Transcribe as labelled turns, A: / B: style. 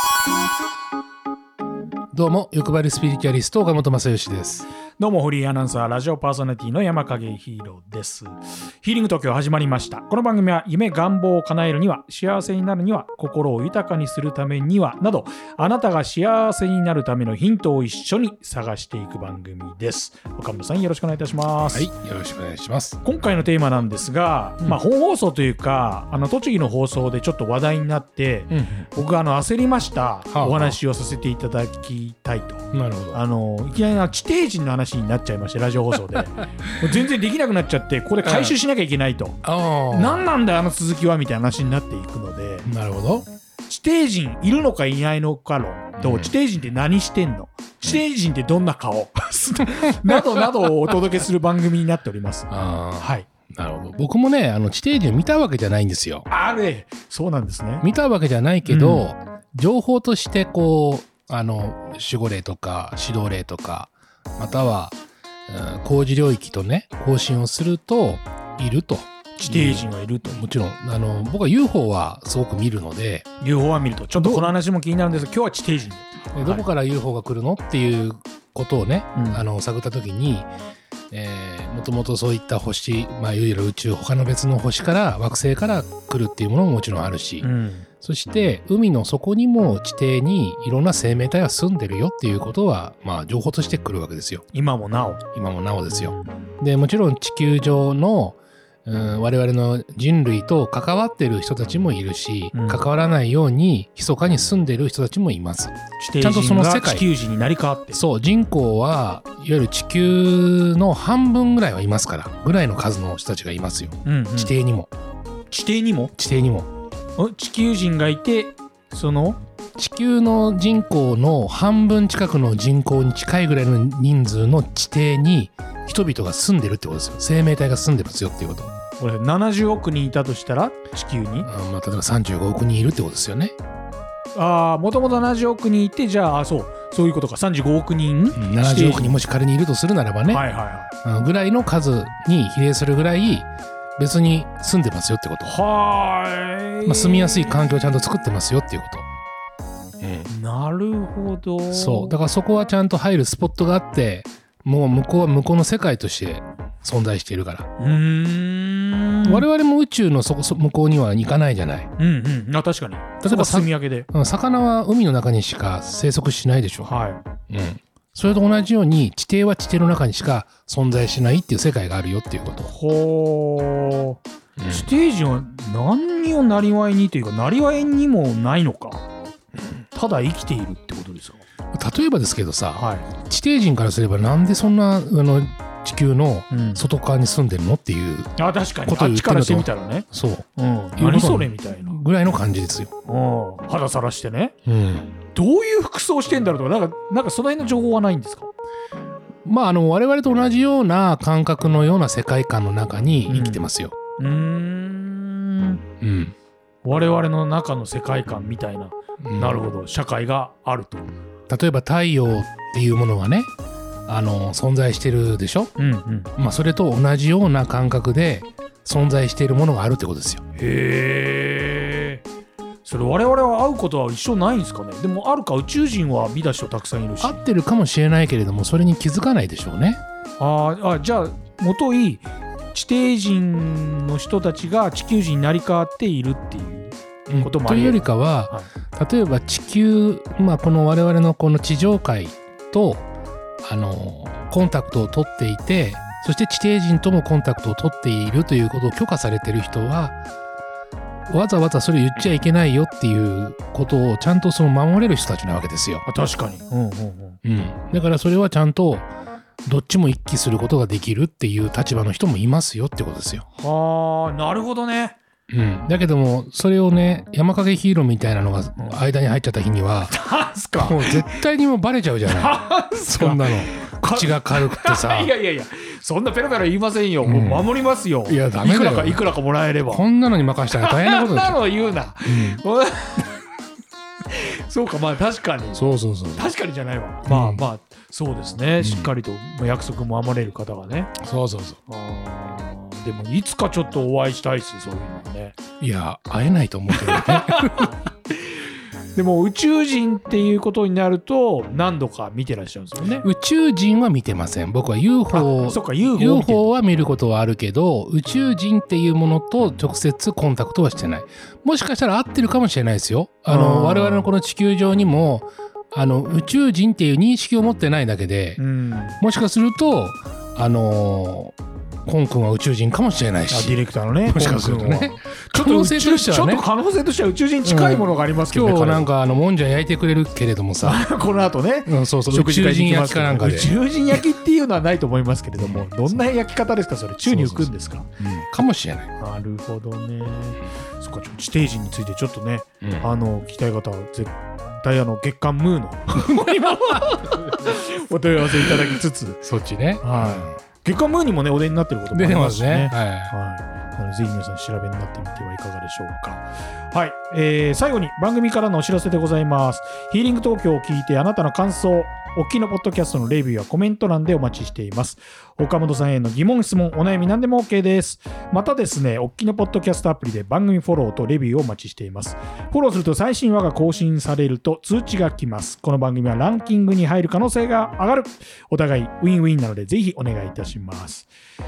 A: どうも欲張りスピリチュアリスト岡本正義です
B: どうも、フリーアナウンサー、ラジオパーソナリティの山影ヒーローです。ヒーリング東京始まりました。この番組は、夢、願望を叶えるには、幸せになるには、心を豊かにするためには、など、あなたが幸せになるためのヒントを一緒に探していく番組です。岡本さん、よろしくお願いいたします。
A: はいよろしくお願いします
B: 今回のテーマなんですが、まあ、本放送というか、あの栃木の放送でちょっと話題になって、
A: うん
B: 僕があの焦りました
A: あはあ
B: お話をさせていただきたいと。
A: なるほど
B: あのいきなりな地底人の話になっちゃいましてラジオ放 送でもう全然できなくなっちゃってここで回収しなきゃいけないと、
A: あー
B: 何なんだよあの続きはみたいな話になっていくので
A: なるほど
B: 地底人いるのかいないのか論と、
A: うん
B: 地底人って何してんの地底人ってどんな 顔などなどをお届けする番組になっております。
A: あ
B: はい、
A: ーなるほど僕もねあの地底人見たわけじゃないんですよ
B: あれそうなんですね。
A: 見たわけじゃないけど、情報としてこうあの守護霊とか指導霊とかまたは、うん工事領域とね更新をするといると
B: 地底人がいると
A: もちろんあの僕は UFO はすごく見るので
B: 両方は見るとちょっとこの話も気になるんですが今日は地底人、
A: でどこから UFO が来るのっていうことをね、
B: うん
A: あの探った時に、えー、もともとそういった星、まあ、いわゆる宇宙他の別の星から惑星から来るっていうものももちろんあるし、
B: うん
A: そして海の底にも地底にいろんな生命体は住んでるよっていうことは、まあ、情報として来るわけですよ
B: 今もなお
A: 今もなおですよ。でもちろん地球上のうん我々の人類と関わってる人たちもいるし、
B: うん
A: 関わらないように密かに住んでる人たちもいます。
B: 地
A: ちゃ
B: 底
A: んと
B: 人
A: その
B: が
A: 世界
B: 地球人に成り変わって
A: そう人口はいわゆる地球の半分ぐらいはいますからぐらいの数の人たちがいますよ
B: うんうん
A: 地底にも、
B: 地底にも
A: 地底にも
B: お地球人がいてその
A: 地球の人口の半分近くの人口に近いぐらいの人数の地底に人々が住んでるってことですよ生命体が住んでますよっていうこと、
B: これ70億人いたとしたら地球に
A: うんまあ、例えば35億人いるってことですよね、
B: ああもともと70億人いてじゃああそうそういうことか35億人、
A: うん70億人もし仮にいるとするならばね、
B: はいはいはい
A: うんぐらいの数に比例するぐらい別に住んでますよってこと
B: はーい、
A: まあ、住みやすい環境をちゃんと作ってますよっていうこと、
B: なるほど
A: そうだからそこはちゃんと入るスポットがあってもう向こうは向こうの世界として存在しているから、
B: うーん
A: 我々も宇宙のそこそ向こうには行かないじゃない
B: うんうんあ確かに例
A: えばさ
B: 住み分けで
A: うん魚は海の中にしか生息しないでしょ、
B: はい
A: うん、それと同じように地底は地底の中にしか存在しないっていう世界があるよっていうこと、
B: ほー地底人は何にをなりわいにというかなりわいにもないのかただ生きているってことですか
A: 例えばですけどさ、
B: は
A: 地底人からすればなんでそんなあの地球の
B: い、うん、
A: 外側に住んでるのっていう
B: あ確かに
A: こと
B: あ
A: を言
B: っ
A: ってる
B: ち
A: と
B: からしてみたらね、
A: そう
B: う
A: い
B: ん、
A: うこと
B: 何それみたいな、
A: ぐらいの感じですよ、
B: うん、肌さらしてね
A: うん、
B: どういう服装してんだろうとかなんかなんかその辺の情報はないんですか
A: まあ、あの我々と同じような感覚のような世界観の中に生きてますよ。
B: うーん
A: うん
B: 我々の中の世界観みたいな、
A: うん
B: なるほど社会があると、うん
A: 例えば太陽っていうものがねあの存在してるでしょ、
B: うん、
A: まあ、それと同じような感覚で存在しているものがあるってことですよ。
B: へえそれ我々は会うことは一生ないんですかねでもあるか宇宙人は見た人たくさんいるし
A: 合ってるかもしれないけれどもそれに気づかないでしょうね。
B: あーあじゃあもとい地底人の人たちが地球人になり変わっているっていう
A: うん
B: こともあ
A: と
B: り
A: いう
B: え
A: よ
B: る
A: りかは、
B: は
A: 例えば地球、まあ、この我々のこの地上界とあのコンタクトを取っていてそして地底人ともコンタクトを取っているということを許可されてる人はわざわざそれ言っちゃいけないよっていうことをちゃんとその守れる人たちなわけですよ。
B: あ確かに、うんうん
A: うん、だからそれはちゃんとどっちも一気することができるっていう立場の人もいますよってことですよ。
B: うん、はあなるほどね
A: うん、だけどもそれをね山影ヒーローみたいなのが間に入っちゃった日には
B: なんすか
A: もう絶対にもうバレちゃうじゃ ない
B: なんす
A: そん
B: か
A: なの口が軽くてさ
B: いやいやいやそんなペラペラ言いませんよ、
A: うん
B: もう守りますよ
A: いやダメだよ
B: くらかいくらかもらえれば
A: こんなのに任せたら大変な
B: そ
A: こ
B: ん
A: とでし
B: な
A: ょ、
B: の言うな
A: うん
B: うんそうかまあ確かに
A: そうそうそう
B: 確かにじゃないわまあ
A: うん
B: まあそうですね、しっかりとまあ約束も守れる方がね
A: そうそうそうそう
B: あーでもいつかちょっとお会いしたいですそういうのね
A: いや会えないと思うけど ね
B: でも宇宙人っていうことになると何度か見てらっしゃるんですよね。
A: 宇宙人は見てません僕は UFO
B: あそっか UFO を見てる
A: UFO は見ることはあるけど宇宙人っていうものと直接コンタクトはしてないもしかしたら合ってるかもしれないですよあ
B: あー
A: の我々のこの地球上にもあの宇宙人っていう認識を持ってないだけで
B: うん、あ
A: もしかするとあのーコン君は宇宙人かもしれない
B: ディ
A: し
B: レクターのね、
A: もしかすると
B: コン
A: ね
B: 君は
A: ちょっ
B: ち
A: と
B: ょっと
A: 運勢としては
B: ちょ
A: ね
B: っと可能性としては宇宙人に近いものがありますけど、ね
A: 今日なん
B: か
A: かあのもんじゃ焼いてくれるけれどもさ、
B: この後ね。
A: うん、 そうそう宇
B: 食事
A: 宙
B: 会に
A: 人
B: 行きま
A: 焼き
B: すけ
A: か
B: ど
A: なんかで
B: 宇、宙人焼きっていうのはないと思いますけれども、どんな焼き方ですか、それ、宙に浮くんですか。
A: うんかもしれない、
B: なるほどね。そっか、ちょっと地底人についてちょっとね、
A: うん
B: あの、聞きたい方は絶対あの、月間ムー のお問い合わせいただきつつ、
A: そっちね
B: は月間ムーにもね、お出になってることもあ
A: 出
B: り
A: て
B: ま
A: ますす
B: し
A: ね
B: ね。
A: は、
B: はい、なのでぜひ皆さん調べになってみてはいかがでしょうか。はい、えー最後に番組からのお知らせでございます。ヒーリング東京を聞いてあなたの感想、おっきのポッドキャストのレビューやコメント欄でお待ちしています。岡本さんへの疑問、質問、お悩み何でも OK です。またですね、おっきのポッドキャストアプリで番組フォローとレビューをお待ちしています。フォローすると最新話が更新されると通知が来ます。この番組はランキングに入る可能性が上がる。お互いウィンウィンなのでぜひお願いいたします。